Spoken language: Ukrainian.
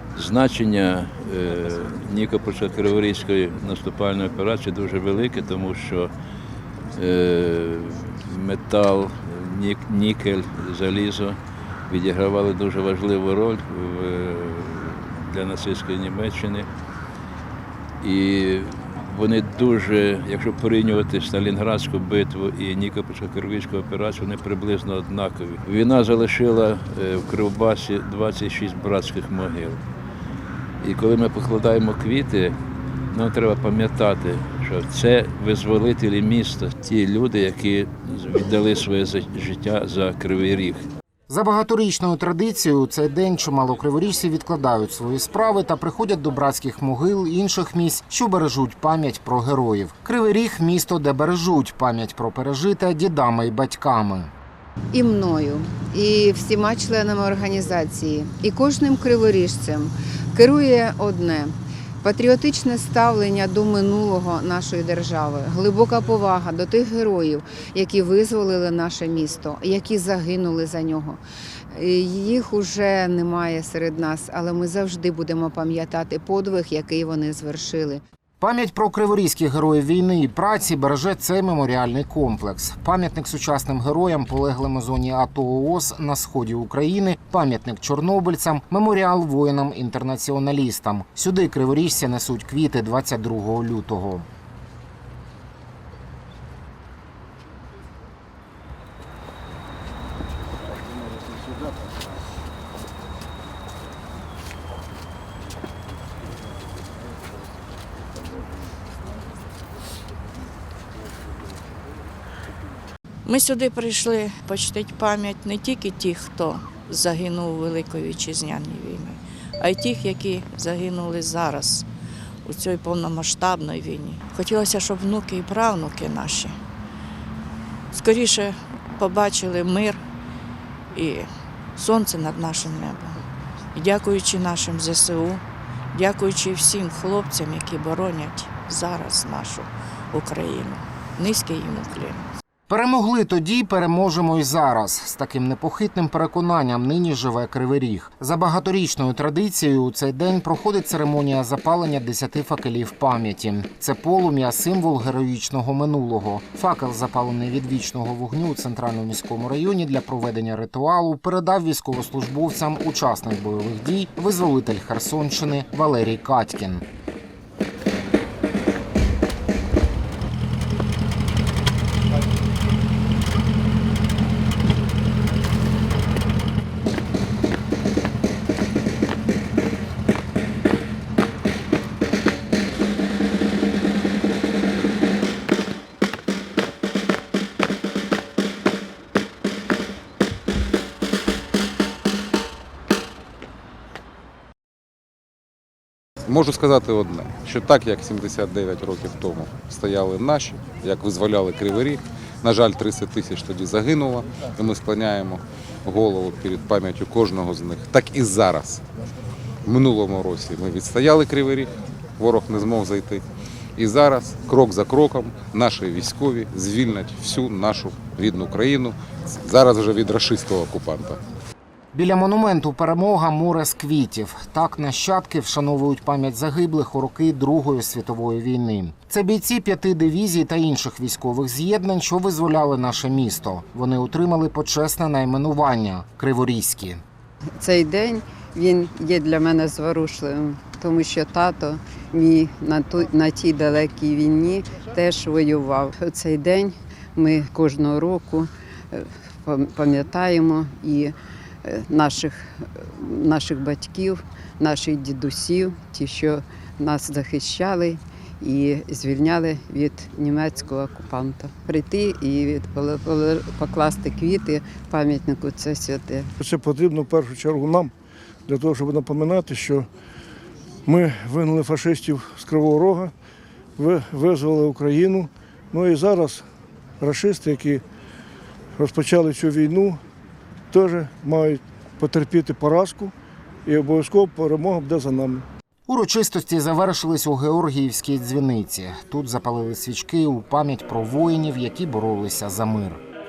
Значення е, Нікопольсько-Криворізької наступальної операції дуже велике, тому що е, метал, нікель, залізо відігравали дуже важливу роль е, для нацистської Німеччини. І вони дуже, якщо порівнювати Сталінградську битву і Нікопольсько-Криворізьку операцію, вони приблизно однакові. Війна залишила е, в Кривбасі 26 братських могил. І коли ми покладаємо квіти, нам треба пам'ятати, що це визволителі міста, ті люди, які віддали своє за- життя за кривий ріг. За багаторічною традицією у цей день чимало криворіжців відкладають свої справи та приходять до братських могил інших місць, що бережуть пам'ять про героїв. Кривий ріг місто, де бережуть пам'ять про пережите дідами і батьками. і мною, і всіма членами організації, і кожним криворіжцем керує одне. Патріотичне ставлення до минулого нашої держави, глибока повага до тих героїв, які визволили наше місто, які загинули за нього. Е, Їх уже немає серед нас, але ми завжди будемо пам'ятати подвиг, який вони звершили. Пам'ять про криворізьких героїв війни і праці береже цей меморіальний комплекс. Пам'ятник сучасним героям, полеглим у зоні АТО ООС на сході України, пам'ятник чорнобильцям, меморіал воїнам-інтернаціоналістам. Сюди криворіжці несуть квіти 22 лютого. Ми сюди прийшли почтити пам'ять не тільки тих, хто загинув у Великої Вітчизняній війни, а й тих, які загинули зараз у цій повномасштабній війні. Хотілося, щоб внуки і правнуки наші скоріше побачили мир і сонце над нашим небом. І дякуючи нашим ЗСУ, дякуючи всім хлопцям, які боронять зараз нашу Україну. Низький йому клін. Перемогли тоді, переможемо й зараз. З таким непохитним переконанням нині живе Кривий Ріг. За багаторічною традицією у цей день проходить церемонія запалення десяти факелів пам'яті. Це полум'я, символ героїчного минулого. Факел, запалений від вічного вогню у центральному міському районі для проведення ритуалу, передав військовослужбовцям учасник бойових дій, визволитель Херсонщини Валерій Катькін. Можу сказати одне, що так як 79 років тому стояли наші, як визволяли Кривий Ріг, на жаль, 30 тисяч тоді загинуло, і ми склоняємо голову перед пам'яттю кожного з них. Так і зараз. В минулому році ми відстояли Кривий Ріг, ворог не змог зайти. І зараз, крок за кроком, наші військові звільнять всю нашу рідну країну, зараз вже від рашистського окупанта. Біля монументу перемога море з квітів. Так нащадки вшановують пам'ять загиблих у роки Другої світової війни. Це бійці п'яти дивізій та інших військових з'єднань, що визволяли наше місто. Вони отримали почесне найменування Криворізькі. Цей день він є для мене зворушливим, тому що тато мій на ту на тій далекій війні теж воював. Цей день ми кожного року е, пам'ятаємо і наших, наших батьків, наших дідусів, ті, що нас захищали. І звільняли від німецького окупанта. Прийти і поле- покласти квіти пам'ятнику це святе. Це потрібно в першу чергу нам, для того, щоб напоминати, що Ми вигнали фашистів з Кривого Рога, ви- визвали Україну. Ну і зараз рашисти, які розпочали цю війну, теж мають потерпіти поразку і обов'язково перемога буде за нами. Урочистості завершились у Георгіївській дзвіниці. Тут запалили свічки у пам'ять про воїнів, які боролися за мир.